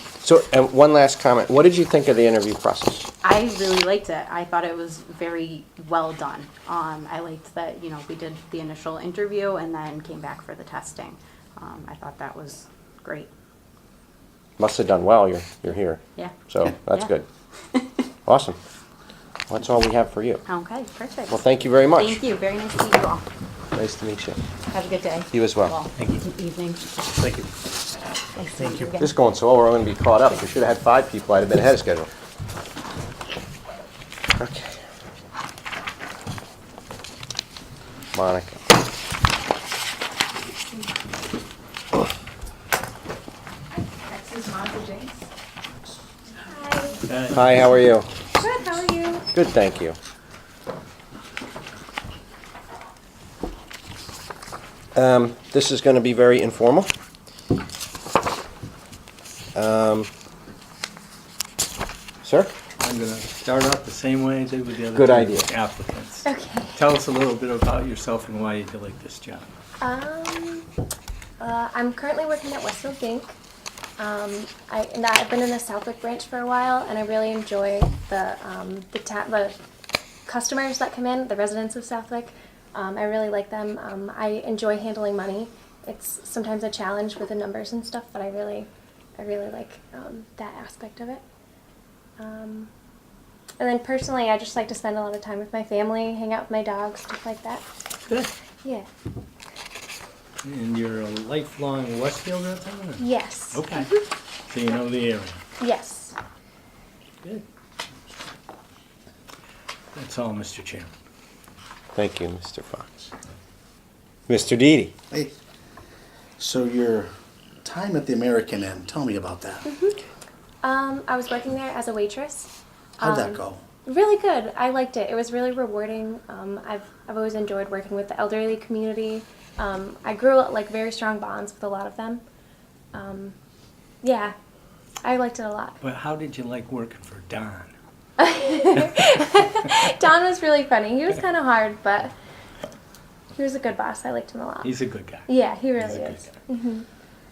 So, and one last comment. What did you think of the interview process? I really liked it. I thought it was very well done. Um, I liked that you know we did the initial interview and then came back for the testing. Um, I thought that was great. Must have done well. You're you're here. Yeah. So that's Yeah. good. Awesome. That's all we have for you. Okay, perfect. Well, thank you very much. Thank you. Very nice to meet you all. Nice to meet you. Have a good day. You as well. Thank you. Evening. thank you. Nice Thank you. again. Just going slow, or I'm going to be caught up. We should have had five people. I'd have been ahead of schedule. Okay. Monica. This is Monica Jinks. Hi, how are you? Good, how are you? Good, thank you. Um, this is gonna be very informal. Um, Sir? I'm gonna start out the same way I did with the other Good two idea. applicants. Okay. Tell us a little bit about yourself and why you like this job. Um, uh, I'm currently working at Westfield Bank. Um, I, and I've been in the Southwick branch for a while, and I really enjoy the um, the, ta- the customers that come in, the residents of Southwick. Um, I really like them. Um, I enjoy handling money. It's sometimes a challenge with the numbers and stuff, but I really, I really like um, that aspect of it. Um, and then personally, I just like to spend a lot of time with my family, hang out with my dogs, stuff like that. Good. Yeah. And you're a lifelong Westfield resident? or- Yes. Mm-hmm. Okay. So you know the area. Yes. Good. That's all, Mr. Chairman. Thank you, Mr. Fox. Mr. Deedy? Hey, so your time at the American Inn, tell me about that. Mm-hmm. Um, I was working there as a waitress. How'd that Um, go? Really good. I liked it. It was really rewarding. Um, I've I've always enjoyed working with the elderly community. Um, I grew like very strong bonds with a lot of them. Um, yeah, I liked it a lot. But how did you like working for Don? Oh. Don was really funny. He was kind of hard, but he was a good boss. I liked him a lot. He's a good guy. yeah, he He's really a good is. guy.